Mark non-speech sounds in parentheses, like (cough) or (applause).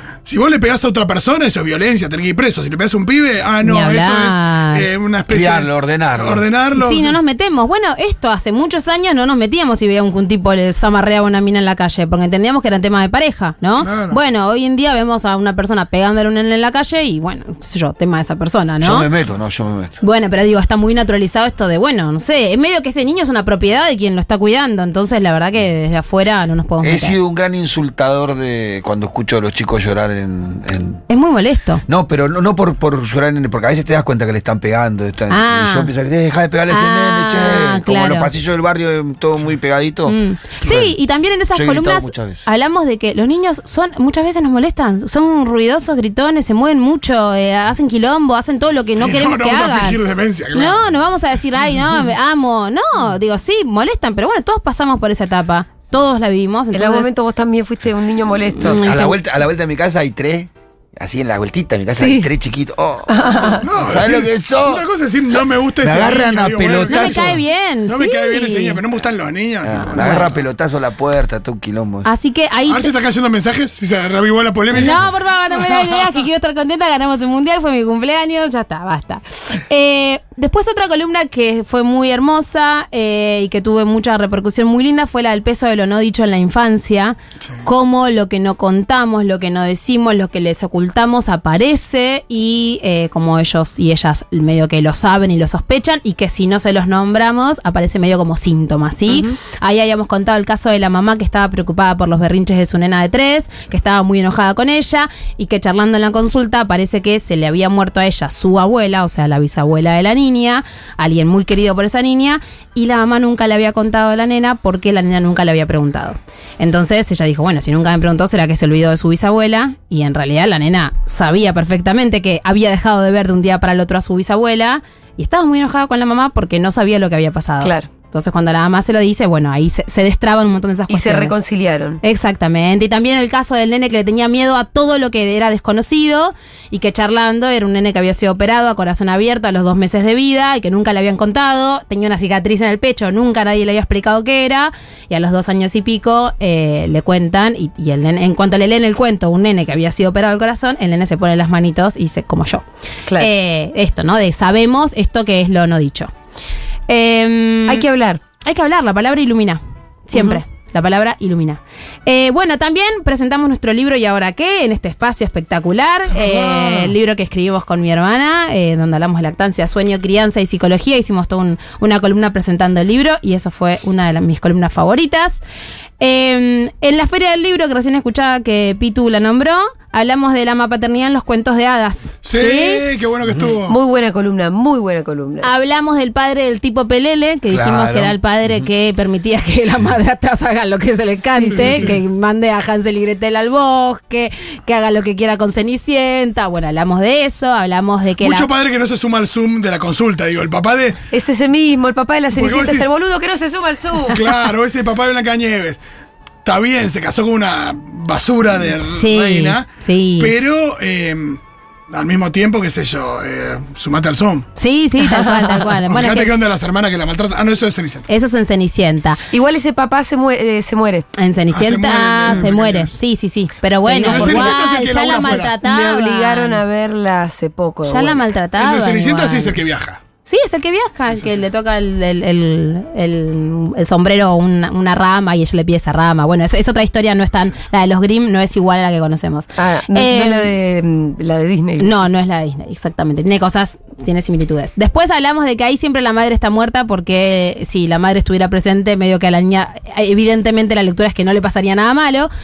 si vos le pegás a otra persona, eso es violencia, tenés que ir preso. Si le pegás a un pibe, ah, Ni no, eso hablar. es eh, una especie Criarlo, ordenarlo. Ordenarlo. Sí, no nos metemos. Bueno, esto hace muchos años no nos metíamos y veíamos que un tipo le zamarreaba una mina en la calle, porque entendíamos que era tema de pareja, ¿no? Claro. Bueno, hoy en día vemos a una persona pegándole a una en la calle y bueno, qué sé yo, tema de esa persona, ¿no? Yo me meto, no, yo me meto. Bueno, pero digo, está muy naturalizado esto de, bueno, no sé, en medio que ese niño es una propiedad de quien lo está cuidando, entonces la verdad que desde afuera no nos podemos He meter. sido un gran insultador de cuando escucho a los chicos llorar en. en- Es muy molesto. no, pero no, no por, por llorar, en, porque a veces te das cuenta que le están pegando. Están, Ah. y yo empiezo a decir, "Eh, deja de pegarle a ese Ah, nene, che. Como claro. los pasillos del barrio, eh, todo muy pegadito. Mm. Sí, y también en esas Yo he gritado columnas muchas veces. hablamos de que los niños son muchas veces nos molestan, son ruidosos, gritones, se mueven mucho, eh, hacen quilombo, hacen todo lo que no Sí, queremos no que vamos a hagan. fingir demencia, claro. No, no vamos a decir, ay, no, me amo. No, digo, sí, molestan, pero bueno, todos pasamos por esa etapa. Todos la vivimos. En Entonces, algún momento vos también fuiste un niño molesto. Mm. A Sí. la, vuelta, a la vuelta de mi casa hay tres. Así en la vueltita de mi casa Sí. hay tres chiquitos. Oh, Ah, No, ¿Sabes decir- lo que eso? Una cosa es decir, no me gusta Me ese agarran niño, a digo, bueno, pelotazo. No me cae bien, No me sí. cae bien ese niño, pero no me gustan los niños. Ah, Tipo, me agarra pelotazo a la puerta, todo un quilombo. Así que ahí a ver si está cayendo mensajes, si se revivó la polémica. No, por favor, no me la ideas, que quiero estar contenta, ganamos el mundial, fue mi cumpleaños, ya está, basta. Eh, después otra columna que fue muy hermosa eh, y que tuve mucha repercusión muy linda fue la del peso de lo no dicho en la infancia, cómo lo que no contamos, lo que no decimos, lo que les ocultamos aparece y eh, como ellos y ellas medio que lo saben y lo sospechan y que si no se los nombramos aparece medio como síntoma, ¿sí? Ahí habíamos contado el caso de la mamá que estaba preocupada por los berrinches de su nena de tres, que estaba muy enojada con ella y que charlando en la consulta parece que se le había muerto a ella su abuela, o sea, la bisabuela de la niña, alguien muy querido por esa niña, y la mamá nunca le había contado a la nena porque la nena nunca le había preguntado. Entonces ella dijo, bueno, si nunca me preguntó, será que se olvidó de su bisabuela, y en realidad la nena sabía perfectamente que había dejado de ver de un día para el otro a su bisabuela. Y estaba muy enojada con la mamá porque no sabía lo que había pasado. Claro. Entonces, cuando la mamá se lo dice, bueno, ahí se, se destraban un montón de esas Y se cuestiones. reconciliaron. Exactamente. Y también el caso del nene que le tenía miedo a todo lo que era desconocido y que charlando era un nene que había sido operado a corazón abierto a los dos meses de vida y que nunca le habían contado. Tenía una cicatriz en el pecho, nunca nadie le había explicado qué era. Y a los dos años y pico eh, le cuentan y, y el nene- en cuanto le leen el cuento, un nene que había sido operado al corazón, el nene se pone las manitos y dice, como yo. Claro. Eh, esto, ¿no? De sabemos esto que es lo no dicho. Em, Hay que hablar. mm. hay que hablar, la palabra ilumina. Siempre. La palabra ilumina. Eh, bueno, también presentamos nuestro libro ¿Y ahora qué? en este espacio espectacular. Eh, el libro que escribimos con mi hermana, eh, donde hablamos de lactancia, sueño, crianza y psicología. Hicimos toda un- una columna presentando el libro y eso fue una de las- mis columnas favoritas. Eh, en la Feria del Libro, que recién escuchaba que Pitu la nombró, hablamos de la maternidad en los cuentos de hadas. Sí, qué bueno que estuvo. Muy buena columna, muy buena columna. Hablamos del padre del tipo Pelele, que dijimos Claro. que era el padre que permitía que las madrastras hagan lo que se les cante, que mande a Hansel y Gretel al bosque, que haga lo que quiera con Cenicienta. Bueno, hablamos de eso, hablamos de que Mucho la- padre que no se suma al Zoom de la consulta, digo, el papá de. Es ese mismo, el papá de la Porque vos Cenicienta es el decís- boludo que no se suma al Zoom. Claro, ese papá de Blancanieves. Está bien, se casó con una basura de r- Sí, reina. sí. Pero eh, al mismo tiempo, qué sé yo, eh, sumate al Zoom. Sí, sí, tal cual, tal cual. (laughs) O Bueno, Fíjate que- qué onda las hermanas que la maltratan. Ah, no, eso es Cenicienta. eso es en Cenicienta. Igual ese papá se muere. eh, se muere. En Cenicienta Ah, se muere, se muere, eh, sí, sí, sí. Pero bueno, Pero por Cenicienta es el igual, que ya la labura afuera. maltrataba. Me obligaron a verla hace poco. de Ya la vuelta. maltrataba. el de Cenicienta sí es el igual. que viaja. Sí, es el que viaja, el que le toca el, el- el- el- el sombrero una, una rama y ella le pide esa rama. Bueno, es, es otra historia, no es tan. La de los Grimm no es igual a la que conocemos. Ah, no, no Eh, la, de, mm, la de Disney. no, no es la de Disney, exactamente. Tiene cosas, tiene similitudes. Después hablamos de que ahí siempre la madre está muerta porque eh, si la madre estuviera presente, medio que a la niña, eh, evidentemente la lectura es que no le pasaría nada malo.